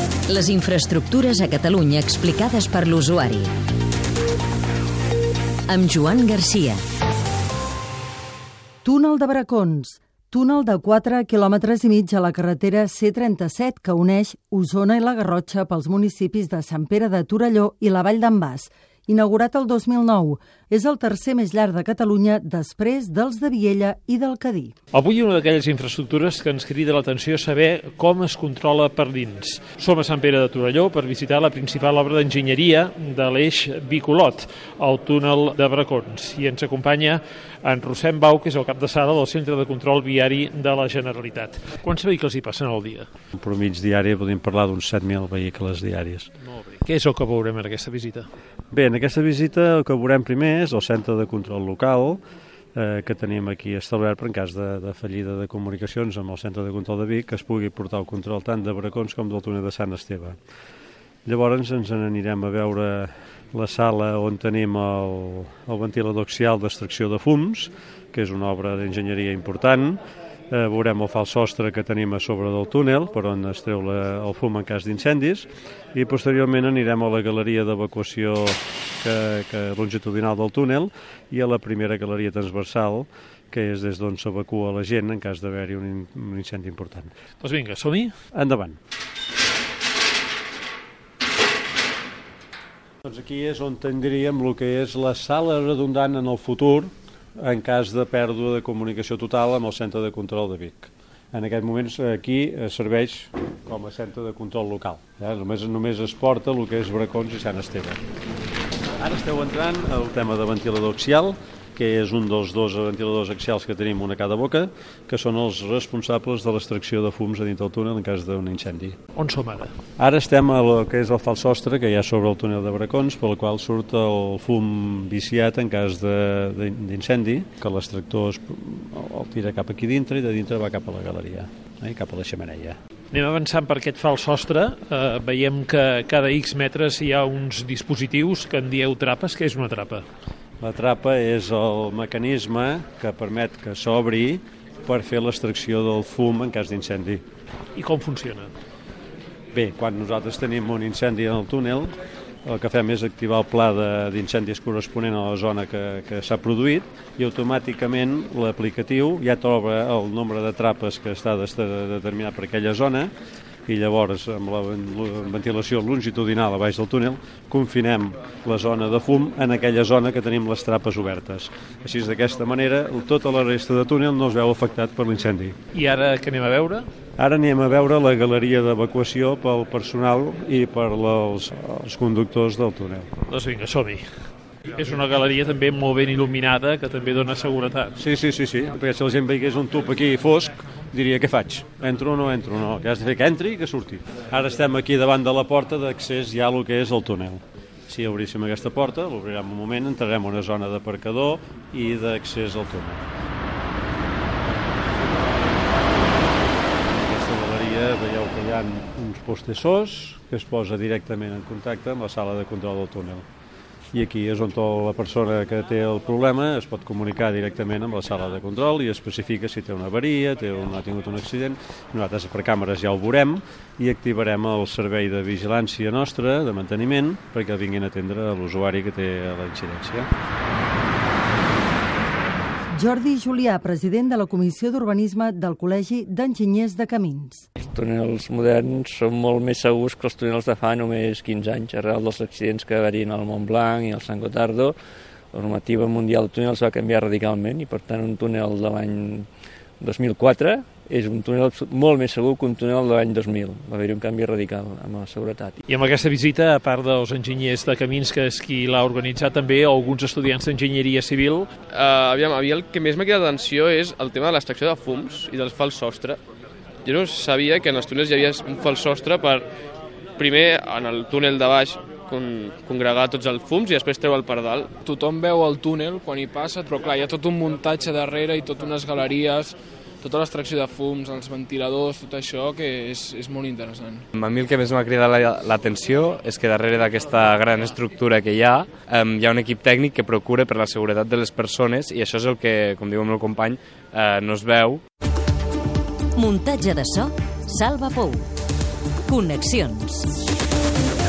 Les infraestructures a Catalunya explicades per l'usuari. Amb Joan Garcia. Túnel de Bracons. Túnel de 4 quilòmetres i mig a la carretera C-37 que uneix Osona i la Garrotxa pels municipis de Sant Pere de Torelló i la Vall d'en Bas inaugurat el 2009. És el tercer més llarg de Catalunya després dels de Viella i del Cadí. Avui una d'aquelles infraestructures que ens crida l'atenció és saber com es controla per dins. Som a Sant Pere de Torelló per visitar la principal obra d'enginyeria de l'eix Bicolot, el túnel de Bracons. I ens acompanya en Rossem Bau, que és el cap de sala del Centre de Control Viari de la Generalitat. Quants vehicles hi passen al dia? En promig diari podem parlar d'uns 7.000 vehicles diaris. Molt bé. Què és el que veurem en aquesta visita? Bé, en aquesta visita el que veurem primer és el centre de control local eh, que tenim aquí establert per en cas de, de fallida de comunicacions amb el centre de control de Vic que es pugui portar el control tant de Bracons com del túnel de Sant Esteve. Llavors ens n'anirem a veure la sala on tenim el, el ventilador axial d'extracció de fums, que és una obra d'enginyeria important, eh, veurem el fals sostre que tenim a sobre del túnel per on es treu la, el fum en cas d'incendis i posteriorment anirem a la galeria d'evacuació que, que longitudinal del túnel i a la primera galeria transversal que és des d'on s'evacua la gent en cas d'haver-hi un, un incendi important. Doncs vinga, som-hi? Endavant. Doncs aquí és on tindríem el que és la sala redundant en el futur en cas de pèrdua de comunicació total amb el centre de control de Vic. En aquest moment aquí serveix com a centre de control local. Eh? Només, només es porta el que és Bracons i Sant Esteve. Ara esteu entrant al tema de ventilador axial, que és un dels dos ventiladors axials que tenim una a cada boca, que són els responsables de l'extracció de fums a dintre del túnel en cas d'un incendi. On som ara? Ara estem a lo que és el fals sostre que hi ha sobre el túnel de Bracons, pel qual surt el fum viciat en cas d'incendi, que l'extractor el tira cap aquí dintre i de dintre va cap a la galeria, eh, cap a la xemeneia. Anem avançant per aquest fals sostre. Eh, veiem que cada X metres hi ha uns dispositius que en dieu trapes. Què és una trapa? La trapa és el mecanisme que permet que s'obri per fer l'extracció del fum en cas d'incendi. I com funciona? Bé, quan nosaltres tenim un incendi en el túnel, el que fem és activar el pla d'incendis corresponent a la zona que, que s'ha produït i automàticament l'aplicatiu ja troba el nombre de trapes que està determinat per aquella zona i llavors amb la ventilació longitudinal a baix del túnel confinem la zona de fum en aquella zona que tenim les trapes obertes. Així d'aquesta manera tota la resta de túnel no es veu afectat per l'incendi. I ara què anem a veure? Ara anem a veure la galeria d'evacuació pel personal i per els, els conductors del túnel. Doncs vinga, som-hi. És una galeria també molt ben il·luminada que també dona seguretat. Sí, sí, sí, sí, perquè si la gent veiés un tub aquí fosc, diria què faig? Entro o no entro? No, que has de fer que entri i que surti. Ara estem aquí davant de la porta d'accés ja a lo que és el túnel. Si obríssim aquesta porta, l'obrirem un moment, entrarem a una zona d'aparcador i d'accés al túnel. Veieu que hi ha uns postessors que es posa directament en contacte amb la sala de control del túnel i aquí és on la persona que té el problema es pot comunicar directament amb la sala de control i especifica si té una avaria, té un, ha tingut un accident. Nosaltres per càmeres ja ho veurem i activarem el servei de vigilància nostre, de manteniment, perquè vinguin a atendre l'usuari que té la incidència. Jordi Julià, president de la Comissió d'Urbanisme del Col·legi d'Enginyers de Camins. Els túnels moderns són molt més segurs que els túnels de fa només 15 anys, arrel dels accidents que varien al Montblanc i al San Gotardo. La normativa mundial de túnels va canviar radicalment i, per tant, un túnel de l'any 2004 és un túnel molt més segur que un túnel de l'any 2000. Va haver-hi un canvi radical amb la seguretat. I amb aquesta visita, a part dels enginyers de camins, que és qui l'ha organitzat també, alguns estudiants d'enginyeria civil... Uh, aviam, a mi el que més m'ha cridat l'atenció és el tema de l'extracció de fums i del fals sostre. Jo no sabia que en els túnels hi havia un fals sostre per, primer, en el túnel de baix, con, congregar tots els fums i després treu el per dalt. Tothom veu el túnel quan hi passa, però clar, hi ha tot un muntatge darrere i tot unes galeries tota l'extracció de fums, els ventiladors, tot això, que és, és molt interessant. A mi el que més m'ha cridat l'atenció és que darrere d'aquesta gran estructura que hi ha, eh, hi ha un equip tècnic que procura per la seguretat de les persones i això és el que, com diu el meu company, eh, no es veu. Muntatge de so, Salva Pou. Connexions.